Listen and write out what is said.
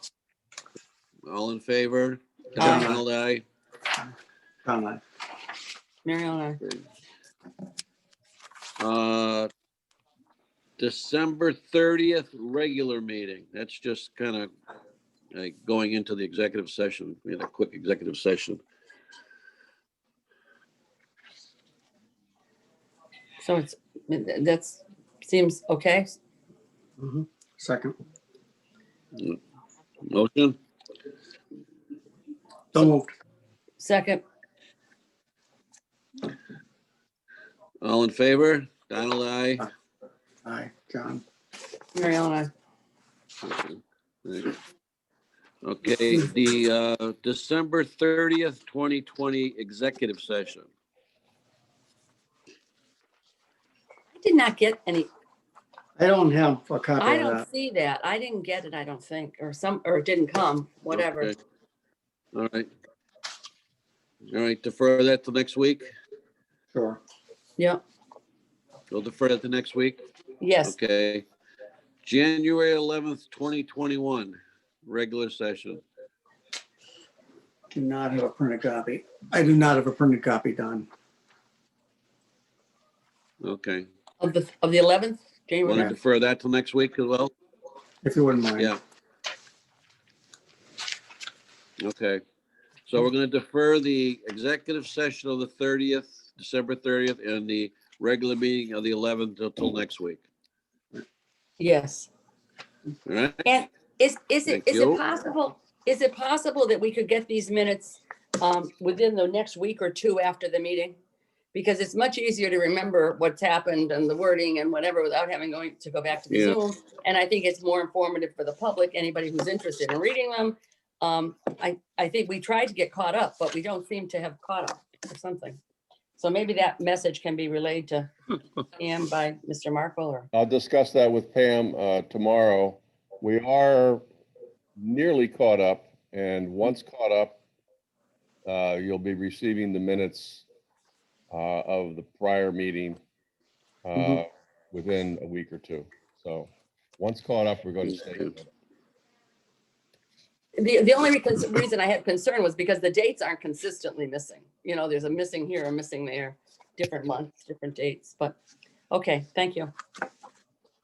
All in favor? Aye. Donald, aye. John, I. Mary Ellen, Uh, December thirtieth, regular meeting. That's just kind of like going into the executive session. We had a quick executive session. aye. So it's, that's, seems okay. Mhm. Second. Motion? So moved. Second, All in favor? Donald, aye. Aye, John. Mary Ellen, Okay, the uh, December thirtieth, twenty twenty executive session. I did not get any, I don't have a copy I of don't that. see that. I didn't get it, I don't think, or some, or it didn't come, whatever. Okay. All right. All right, defer that till next week. Sure. Yeah, We'll defer that to next week. yes, Okay. January eleventh, twenty twenty-one, regular session. Do not have a printed copy. I do not have a printed copy, Don. Okay. of the, of the eleventh, Want to January. defer that till next week as well? If you wouldn't mind. Yeah. Okay. So we're going to defer the executive session of the thirtieth, December thirtieth, and the regular meeting of the eleventh until next week. Yes. All right? And is, is it, Thank is you. it possible, is it possible that we could get these minutes um, within the next week or two after the meeting? Because it's much easier to remember what's happened and the wording and whatever without having going to go back to the Yeah. Zoom. And I think it's more informative for the public, anybody who's interested in reading them. Um, I, I think we tried to get caught up, but we don't seem to have caught up or something. So maybe that message can be relayed to Pam by Mr. Markle or, I'll discuss that with Pam uh, tomorrow. We are nearly caught up, and once caught up, uh, you'll be receiving the minutes uh, of the prior meeting uh, Mhm. within a week or two. So, once caught up, we're going to stay. The, the only recon- reason I had concern was because the dates aren't consistently missing. You know, there's a missing here, a missing there, different months, different dates, but, okay, thank you.